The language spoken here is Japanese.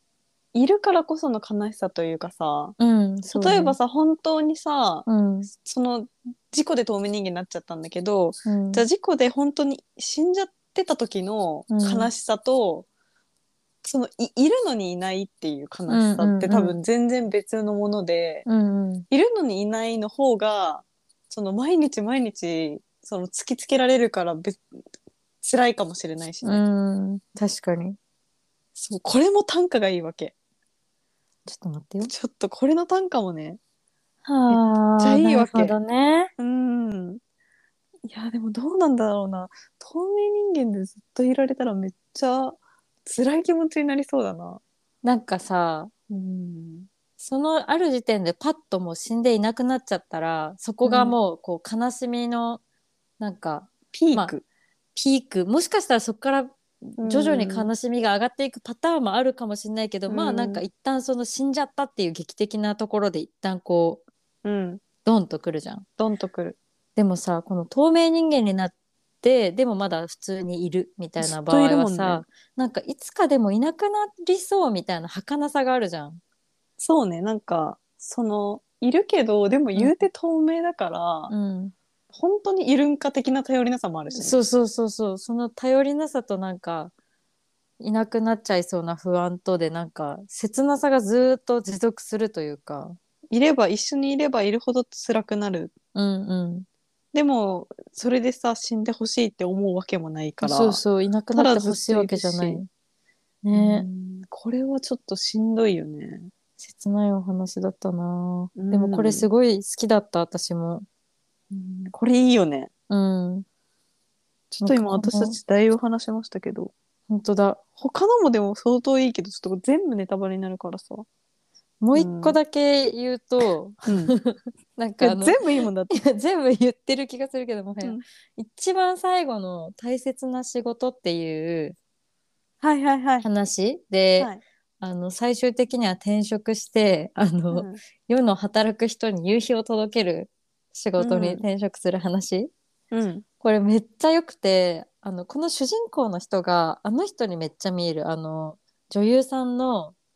いるからこその悲しさというかさうんそうね例えばさ、本当にさうん、その事故で透明人間になっちゃったんだけど、うんじゃあ事故で本当に死んじゃってた時の悲しさと、そのいいるのにいないっていう悲しさうんっうんうてん多分全然別のもので、うんうんいるのにいないの方がその毎日毎日その突きつけられるから別辛いかもしれないしね、うん確かにそうこれも単価がいいわけちょっと待ってよちょっとこれの単価もねはあめっちゃいいわけなるほどねうんいやでもどうなんだろうな透明人間でずっといられたらめっちゃ辛い気持ちになりそうだななんかさうんそのある時点でパッともう死んでいなくなっちゃったらそこがもうこう悲しみのなんかピまーあク、ピークもしかしたらそこから徐々にうん悲しみが上がっていくパターンもあるかもしれないけど、うんまあなんか一旦その死んじゃったっていう劇的なところで一旦こううんドンとくるじゃん。ドンとくるでもさこの透明人間になってでもまだ普通にいるみたいな場合はずっといるもさ、んねなんかいつかでもいなくなりそうみたいな儚さがあるじゃん。そうねなんかそのいるけどでも言うて透明だから、うん、本当にいるんか的な頼りなさもあるしね、そうそうそうそうその頼りなさとなんかいなくなっちゃいそうな不安とでなんか切なさがずーっと持続するというか。いれば一緒にいればいるほど辛くなるうんうんでもそれでさ死んでほしいって思うわけもないからそうそういなくなってほしいわけじゃないただずっうね、んこれはちょっとしんどいよね切ないお話だったな、うんでもこれすごい好きだった私もこれいいよねうんちょっと今なんか私たちだいぶ話しましたけど本当だ他のもでも相当いいけどちょっと全部ネタバレになる からさ、もう一個だけ言うと、なんいかあや の全部いいもんだっていや 全部言ってる気がするけどもはや、うん一番最後の「大切な仕事」っていうはいはいはい、話で、はいあの最終的には転職してあうの、ん世の働く人に夕日を届ける仕事に転職する話、うん、これめっちゃ良くてあのこの主人公の人があの人にめっちゃ見えるあの女優さんの